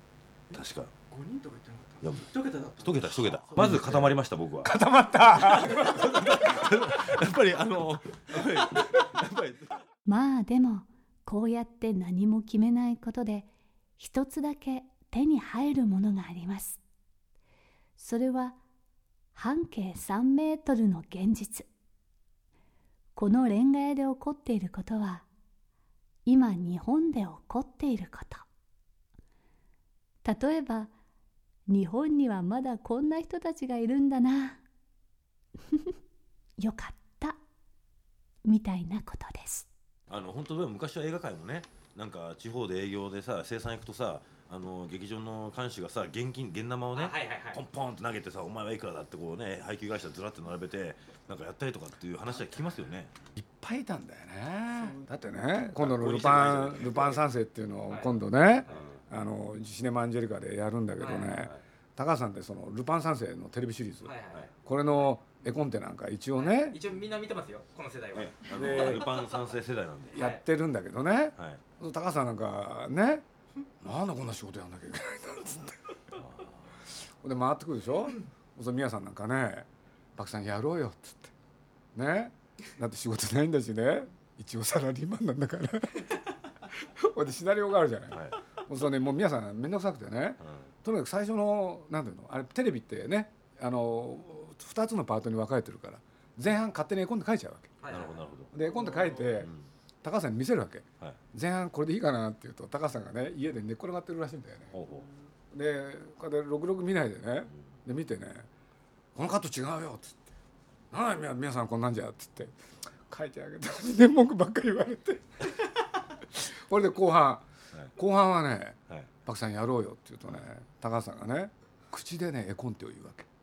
確か5人とか言いやってなかった1桁だった一桁一桁まず固まりました僕は固まったやっぱりあのやっぱりまあでもこうやって何も決めないことで一つだけ手に入るものがありますそれは半径3メートルの現実このレンガ屋で起こっていることは今日本で起こっていること例えば日本にはまだこんな人たちがいるんだな よかったみたいなことですあの本当でも昔は映画界もねなんか地方で営業でさ生産行くとさあの劇場の監視がさ現金現生をね、ポンポンと投げてさお前はいくらだってこうね配給会社ずらって並べてなんかやったりとかっていう話は聞きますよねいっぱいいたんだよねだってね今度のルパン「ルパン三世」っていうのを今度ね、あのシネマ・アンジェリカでやるんだけどね、高橋さんってその「ルパン三世」のテレビシリーズ、はいはいこれの絵コンテなんか一応ね、一応みんな見てますよこの世代は、あのルパン三世世代なんで、やってるんだけどね、はい、高橋さんなんかねなんでこんな仕事やんなきゃいけないんだっつってほんで回ってくるでしょその宮さんなんかね「パクさんやろうよ」っつってねだって仕事ないんだしね一応サラリーマンなんだからほんでシナリオがあるじゃない、はいもうそれねもう宮さん面倒くさくてねとにかく最初のなんていうのあれテレビってねあの2つのパートに分かれてるから前半勝手に絵コンテ書いちゃうわけなるほどなるほど、で絵コンテ書いて、うん高橋さんに見せるわけ、はい前半これでいいかなって言うと高橋さんがね家で寝っ転がってるらしいんだよねほうほでこれで66見ないでねで見てね「このカット違うよ」っつって「なんだ皆さんこんなんじゃ」っつって書いてあげたのにね文句ばっかり言われ てこれで後半後半はねうはい「パクさんやろうよ」って言うとね高橋さんがね口でね絵コンテを言うわけ